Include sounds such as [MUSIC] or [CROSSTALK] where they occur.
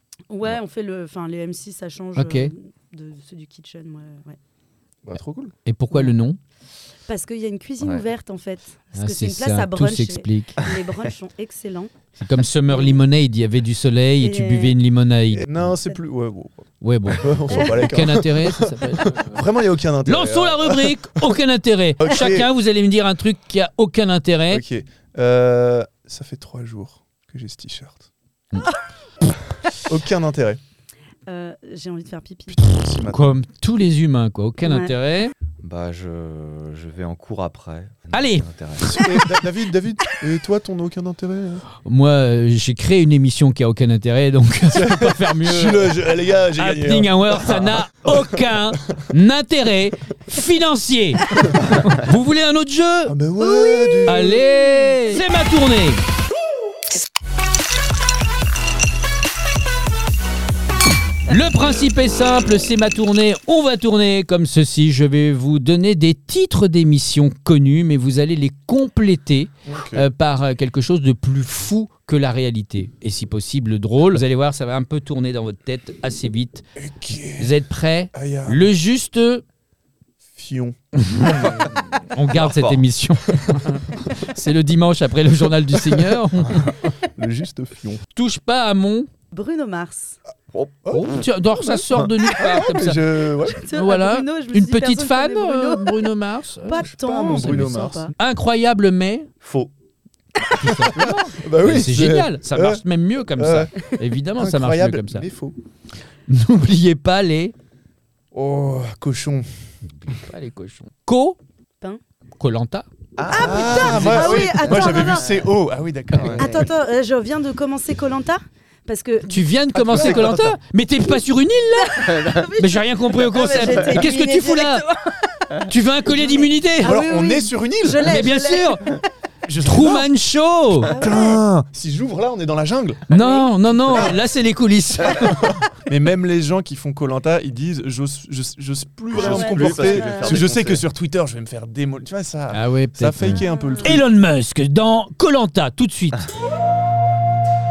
ouais, on fait le, enfin les M6, ça change Ok. euh, de ceux du kitchen. ouais, ouais. Bah, trop cool. Et pourquoi Ouais. le nom Parce qu'il y a une cuisine Ouais. ouverte en fait, parce Ah, que c'est une place ça, à tout brunch. et- s'explique. Les brunchs sont excellents. C'est comme Summer Lemonade, il y avait du soleil et tu Et- buvais une limonade. Non, c'est plus. Ouais, bon. [LAUGHS] Ouais bon. on s'en bat les couilles. Aucun intérêt, ça [LAUGHS] s'appelle. Vraiment, il n'y a aucun intérêt. Lançons la rubrique, aucun intérêt. hein. Ok. Chacun, vous allez me dire un truc qui a aucun intérêt. Ok. Euh, ça fait trois jours que j'ai ce t-shirt. Aucun intérêt. Euh, J'ai envie de faire pipi. C'est ma- Comme tous les humains, quoi. Aucun Ouais. intérêt. Bah, je... je vais en cours après. Allez. Ça m'intéresse. Eh, Da- David, David, et toi, ton aucun intérêt hein Moi, euh, j'ai créé une émission qui a aucun intérêt, donc [LAUGHS] je peux pas faire mieux. Je suis le- je- eh, Les gars, j'ai gagné. Ah. Happening Hour, ça n'a aucun intérêt [LAUGHS] financier. Vous voulez un autre jeu Ah, bah ouais, du- Allez C'est ma tournée Le principe est simple, c'est ma tournée, on va tourner comme ceci. Je vais vous donner des titres d'émissions connues, mais vous allez les compléter Ok. euh, par euh, quelque chose de plus fou que la réalité. Et si possible, drôle. Vous allez voir, ça va un peu tourner dans votre tête assez vite. Ok. Vous êtes prêts Aïe, aïe. Le juste, Fion. on garde cette Fort. émission. c'est le dimanche après le journal du Seigneur. Le juste fion. Touche pas à mon. Bruno Mars. Oh, Oh, tiens, alors ça sort de nulle Ah, part comme ça. je... ouais. Tu vois, Voilà. Bruno, je me suis Une dit, personne petite fan, connaît Bruno. euh, Bruno Mars. Pas sais tant. pas, mon ça Bruno me Mars. sent pas. Incroyable, mais. Faux. Bah oui, c'est génial. Ça marche même mieux comme ça. Évidemment, Ah ça marche mieux Incroyable, comme ça. mais faux. N'oubliez pas les. Oh, cochon. Pas les cochons. Co. Pain. Colanta. Ah, Ah, moi, Ah oui, moi attends, j'avais non, vu non. CO. Ah oui, d'accord. ouais. Attends, attends, euh, je viens de commencer Colanta parce que Tu viens de Ah, commencer ouais, Colanta Mais t'es pas sur une île [LAUGHS] Ah oui, Mais j'ai rien compris au Ah, bah, j'ai concept. été Mais Qu'est-ce que tu éliminée fous là directement. Tu veux un collier d'immunité Ah Alors, oui, on oui. est sur une île. Je l'ai. Mais bien je l'ai. [LAUGHS] sûr Truman Show Ah Putain, si j'ouvre là, on est dans la jungle. Non, non, non, Ah. là c'est les coulisses. Mais même les gens qui font Colanta, ils disent j'ose, j'ose- j'ose plus vraiment me ouais, comporter. parce que je vais parce que, faire je sais défoncer. que sur Twitter, je vais me faire démolir. Tu vois, ça, Ah ouais, ça peut-être. fakeait un peu le truc. Elon Musk dans Colanta, tout de suite.